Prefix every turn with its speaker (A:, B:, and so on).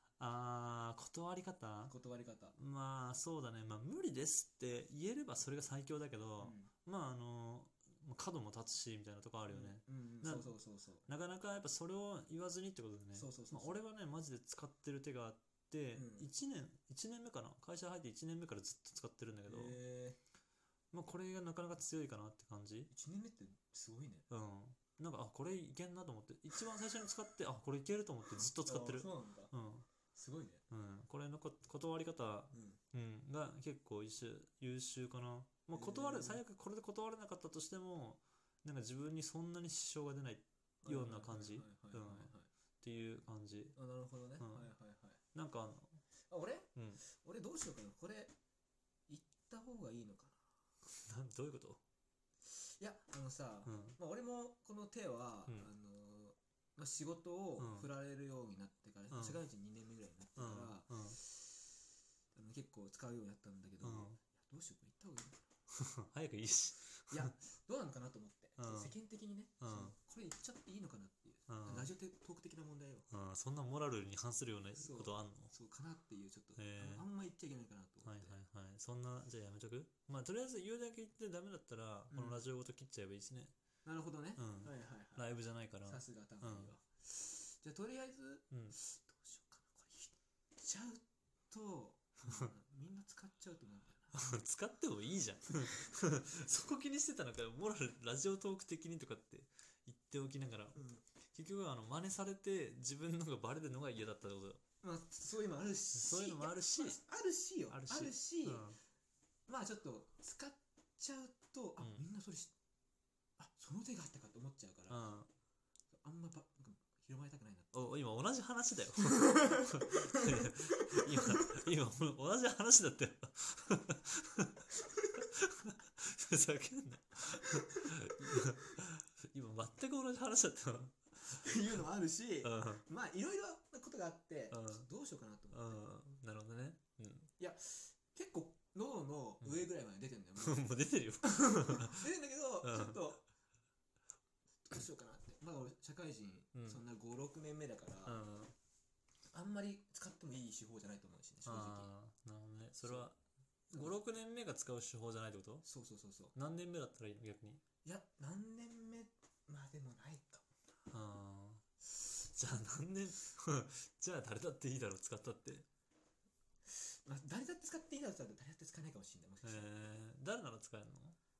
A: ああ、断り方
B: 断り方。
A: まあそうだね。まあ無理ですって言えればそれが最強だけど、まああの、まあ角も立つしみたいなとこあ
B: あ
A: るよね。。
B: うん、うん、
A: な
B: そうそうそうそう。
A: なかなかやっぱそれを言わずにってことだね。
B: そうそうそうそう
A: まあ、俺はね、マジで使ってる手があって、
B: うん
A: 一年、1年目かな。会社入って1年目からずっと使ってるんだけど。
B: えー、
A: まあ、これがなかなか強いかなって感じ。
B: 1年目ってすごいね。
A: うん。なんか、あ、これいけんなと思って、一番最初に使って、あ、これいけると思ってずっと使っ
B: あ
A: てる
B: そ。うなんだ。
A: うん。
B: すごいね。
A: うん。これのこ断り方、
B: うん。
A: うん、が結構優秀優秀かな。まあ、断
B: へー
A: る、最悪これで断れなかったとしても、なんか自分にそんなに支障が出ないっような感じ
B: はいはいはいはいはい
A: ていう感じ。
B: あ、なるほどね。
A: うん
B: はいはいはい。
A: なんかあの、
B: あ、俺
A: うん。
B: 俺どうしようかなこれ行った方がいいのかな
A: なんどういうこと
B: いやあのさ、
A: うん。
B: まあ、俺もこの手は、
A: うん
B: あのまあ、仕事を
A: うん
B: 振られるようになってから、
A: うん
B: 社会人2年目ぐらいになって
A: う
B: から、
A: ん。うん。
B: あの結構使うようになったんだけど、
A: うん
B: いやどうしようこれ行った方がいいのか
A: 早くいいし。
B: ないやどうなのかなと思って、
A: うん
B: 世間的にね、
A: うん
B: そのこれ行っちゃっていいのかなっていう、
A: うん
B: ラジオトーク的な問題を
A: うん。そんなモラルに反するような
B: そう
A: ことあんの
B: そうかなっていうちょっと、
A: へー
B: あのあんま言っちゃいけないかなと思
A: はい
B: っ
A: は
B: て、
A: いはい。そんな、じゃあやめとくまあ、とりあえず言うだけ言ってダメだったら、
B: うん
A: このラジオごと切っちゃえばいいしね。
B: なるほどね、
A: うん
B: はいはいは
A: ラ
B: い
A: イブじゃないから。
B: さすがタンカリは、
A: うん
B: じゃあとりあえず
A: うん。
B: ど うしようかな。これ言っちゃうと、うんみんな使っちゃうと思うんだよな。
A: 使ってもいいじゃん。 そこ気にしてたのか、モラル、ラジオトーク的にとかって言っておきながら、
B: うん
A: 結局、あの、真似されて自分のがバレるのが嫌だったってことだ。
B: まあ、そういうのもあるし、
A: そういうのもあるし
B: まああるしよ。あ
A: あ
B: る
A: る
B: し
A: し、う
B: まあちょっと使っちゃうと、あ、
A: うん
B: みんなそれし、あ、その手があったかと思っちゃうから、
A: ん。
B: あ
A: うん
B: んまばなんか広まりたく ないなって。
A: お今同じ話 だよ今今同じ話だったよふざけんな今今全く同じ話だったよ
B: いうのもあるし、
A: うん
B: まあいろいろなことがあって、
A: うん
B: ちょっとどうしようかなと思
A: う
B: って。
A: んなるほどね、
B: いや、結構喉の上ぐらいまで出てるんだよ。もうん
A: う、 もう出てるよ
B: 出るんだけど、
A: うん
B: ちょっとどうしようかなってまだ俺社会人、
A: うん
B: そんな56年目だから、
A: うん
B: あんまり使ってもいい手法じゃないと思うしね正直
A: ああなるほどねそれは
B: そう
A: 56年目が使う手法じゃないってこと
B: そうそうそうそう
A: 何年目だったらいいの逆に
B: いや何年目までもないかも
A: ああじゃあ何年 じゃあ誰だっていいだろう使ったって
B: まあ、誰だって使っていいだろうと誰だって使えないかもしれないもしか
A: え
B: したら、
A: ー、誰なら使えるの